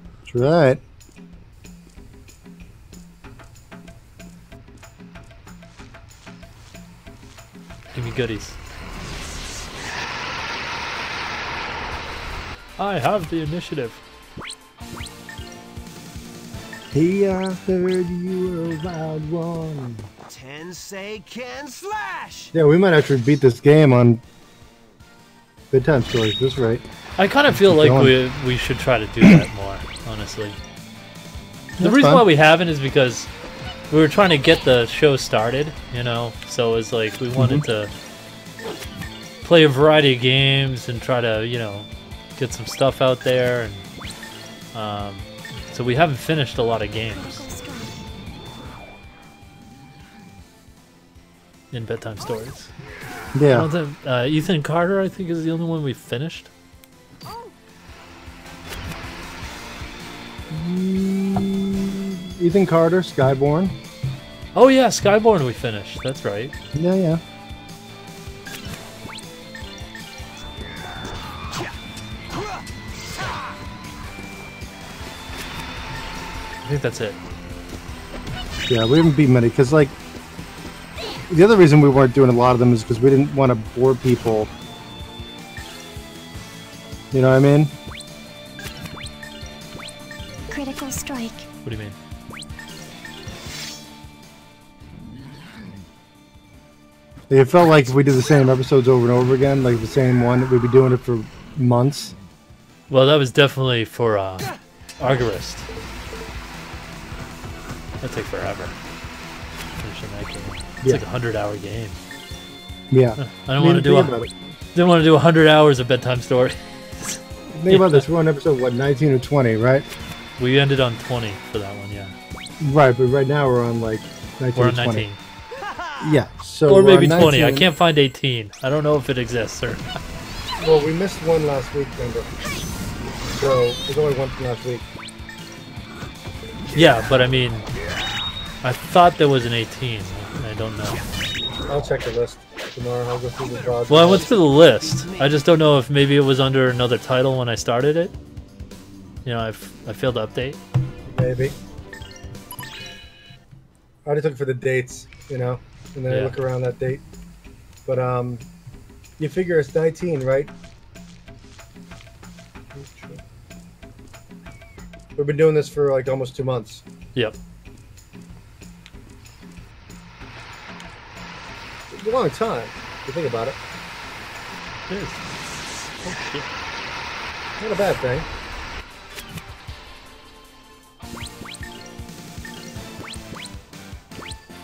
That's right. Give me goodies. I have the initiative. He, I heard you were a wild one. Tenseiken slash! Yeah, we might actually beat this game on bedtime stories. That's right. I kind of feel like we we should try to do that more, honestly. The That's reason fine. why we haven't is because we were trying to get the show started, you know. So it's like we wanted to play a variety of games and try to, you know, get some stuff out there, and um, so we haven't finished a lot of games in bedtime stories. I Yeah. don't think, uh, Ethan Carter, I think, is the only one we finished. Mm, Ethan Carter, Skyborn. Oh yeah, Skyborn we finished. That's right. Yeah, yeah. I think that's it. Yeah, we haven't beat many because, like, the other reason we weren't doing a lot of them is because we didn't want to bore people. You know what I mean? critical strike. What do you mean? It felt like if we did the same episodes over and over again, like the same one, we'd be doing it for months. Well, that was definitely for uh, Agarest. That took forever. Finishing that game. It's Yeah. like a hundred hour game. Yeah. I don't want to do a, think about it. didn't want to do a hundred hours of bedtime story. Think about this. We're on episode what, 19 or 20, right? We ended on twenty for that one, yeah. Right, but right now we're on like 19 We're or on 20. nineteen, Yeah. So or we're maybe twenty. I can't find eighteen. I don't know if it exists or. Well, we missed one last week, remember? So there's only one from last week. Yeah, but I mean, I thought there was an eighteen. I don't know. I'll check the list tomorrow. I'll go through the VODs. Well, I went through the list. I just don't know if maybe it was under another title when I started it. You know, I've I failed to update. Maybe. I just look for the dates, you know, and then I look around that date. But um, you figure it's 19, right? We've been doing this for like almost two months. Yep. A long time. If you think about it, It is. Oh, shit. not a bad thing.